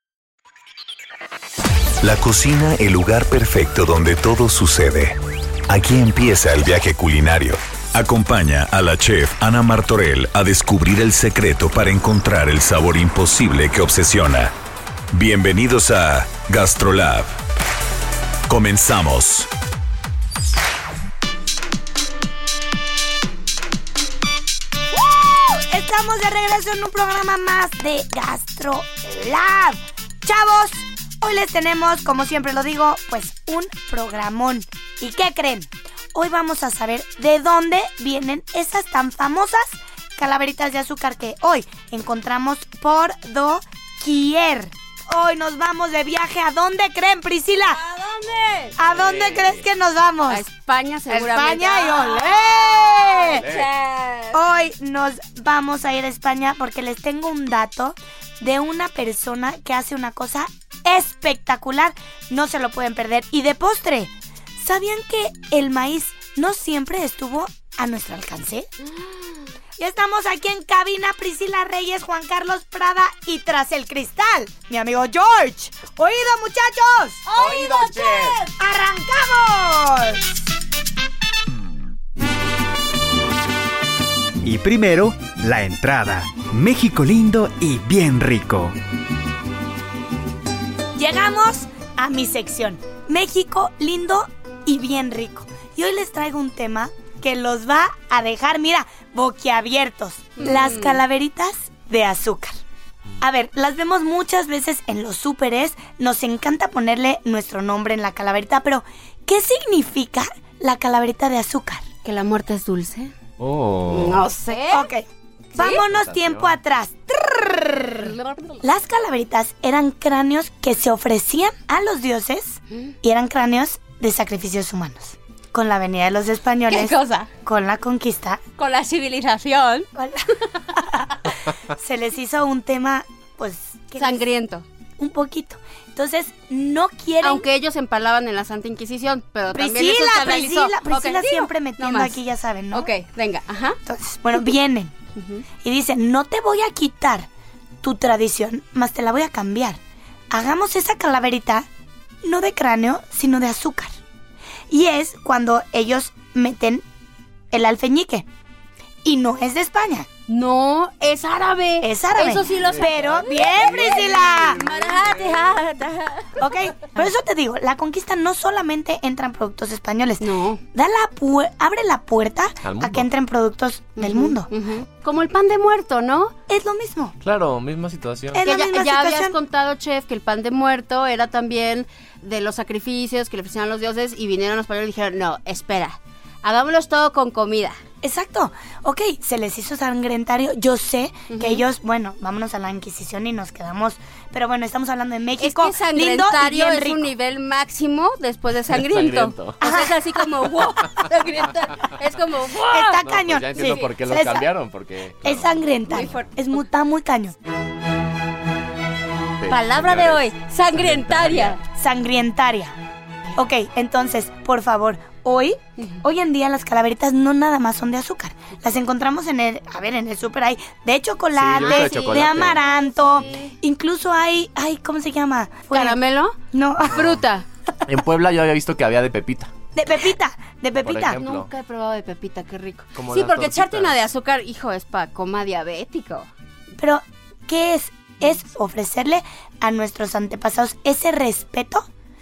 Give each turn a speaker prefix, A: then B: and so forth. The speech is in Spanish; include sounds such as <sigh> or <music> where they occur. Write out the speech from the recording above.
A: La cocina, el lugar perfecto donde todo sucede. Aquí empieza el viaje culinario. Acompaña a la chef Ana Martorell a descubrir el secreto para encontrar el sabor imposible que obsesiona. Bienvenidos a Gastrolab. Comenzamos.
B: Estamos de regreso en un programa más de GastroLab. Chavos, hoy les tenemos, como siempre lo digo, pues un programón. ¿Y qué creen? Hoy vamos a saber de dónde vienen esas tan famosas calaveritas de azúcar que hoy encontramos por doquier. Hoy nos vamos de viaje. ¿A dónde creen, Priscila?
C: ¿A dónde?
B: ¿A dónde crees que nos vamos?
C: A España seguramente. Ah.
B: España y olé.
C: Chef.
B: Hoy nos vamos a ir a España porque les tengo un dato de una persona que hace una cosa espectacular. No se lo pueden perder. Y de postre, ¿sabían que el maíz no siempre estuvo a nuestro alcance? Ya estamos aquí en cabina Priscila Reyes, Juan Carlos Prada y tras el cristal, mi amigo George. Oído muchachos.
C: Oído, chef.
B: ¡Arrancamos!
D: Y primero, la entrada. México lindo y bien rico.
B: Llegamos a mi sección. México lindo y bien rico. Y hoy les traigo un tema que los va a dejar, mira, boquiabiertos. Las calaveritas de azúcar. A ver, las vemos muchas veces en los súperes. Nos encanta ponerle nuestro nombre en la calaverita, pero ¿qué significa la calaverita de azúcar?
C: ¿Que la muerte es dulce? No sé.
B: Ok. Vámonos tiempo atrás. Trrr. Las calaveritas eran cráneos que se ofrecían a los dioses y eran cráneos de sacrificios humanos. Con la venida de los españoles,
C: ¿Qué cosa?
B: con la conquista,
C: Con la civilización.
B: con la- <laughs> se les hizo un tema, pues, que les-
C: Sangriento.
B: un poquito. Entonces, no quieren...
C: Aunque ellos empalaban en la Santa Inquisición, pero también eso
B: Priscila,
C: se realizó.
B: Priscila,
C: Ok,
B: Priscila
C: digo,
B: siempre
C: no
B: metiendo
C: más.
B: aquí, ya saben, ¿no?
C: Ok, venga, ajá.
B: Entonces, bueno, vienen y dicen, no te voy a quitar tu tradición, más te la voy a cambiar. Hagamos esa calaverita, no de cráneo, sino de azúcar. Y es cuando ellos meten el alfeñique. Y no es de España,
C: No, es árabe.
B: es árabe.
C: Eso sí lo sé.
B: Pero bien, Priscila.
C: Maratija.
B: Ok, por eso te digo, la conquista no solamente entran productos españoles.
C: No.
B: Da la pu- abre la puerta
E: Al
B: a
E: mundo.
B: que entren productos del mundo.
C: Ujú. Como el pan de muerto, ¿no?
B: Es lo mismo.
E: Claro, misma situación.
B: Es
C: Que
B: la
C: ya,
B: misma
C: ya habías
B: situación.
C: contado, chef, que el pan de muerto era también de los sacrificios que le ofrecían los dioses y vinieron los españoles y dijeron, no, espera, hagámoslos todo con comida.
B: Exacto. Ok, se les hizo sangrentario. Yo sé que ellos, bueno, vámonos a la Inquisición y nos quedamos. Pero bueno, estamos hablando de
C: Es
B: México.
C: que sangrentario
B: lindo y bien
C: es un
B: rico.
C: nivel máximo después de sangriento.
E: Sangriento.
C: O sea, es así como, wow, <laughs> sangriento. Es como, wow.
B: Está
E: No, pues
B: cañón.
E: ya entiendo
B: Sí.
E: por qué lo
B: Es-
E: cambiaron, porque...
B: Es sangrentario.
C: Muy fuerte.
B: es muy, está muy cañón.
E: claro,
C: Palabra de hoy,
E: pues, señores,
C: sangrentaria.
B: Sangrientaria. Ok, entonces, por favor, hoy, hoy en día las calaveritas no nada más son de azúcar. Las encontramos en el, a ver, en el súper hay de chocolate,
E: Sí, yo he visto de
B: de,
E: chocolate.
B: amaranto. Incluso hay, ay, ¿cómo se llama? Fue-
C: Caramelo,
B: No, <laughs>
C: fruta.
E: En Puebla yo había visto que había de pepita.
B: de pepita, de pepita.
E: ejemplo.
C: Nunca he probado de pepita, qué rico.
E: Como
C: sí,
E: la
C: porque
E: tortita.
C: echarte una de azúcar, hijo, es pa' coma diabético.
B: Pero, ¿qué es? Es ofrecerle a nuestros antepasados ese respeto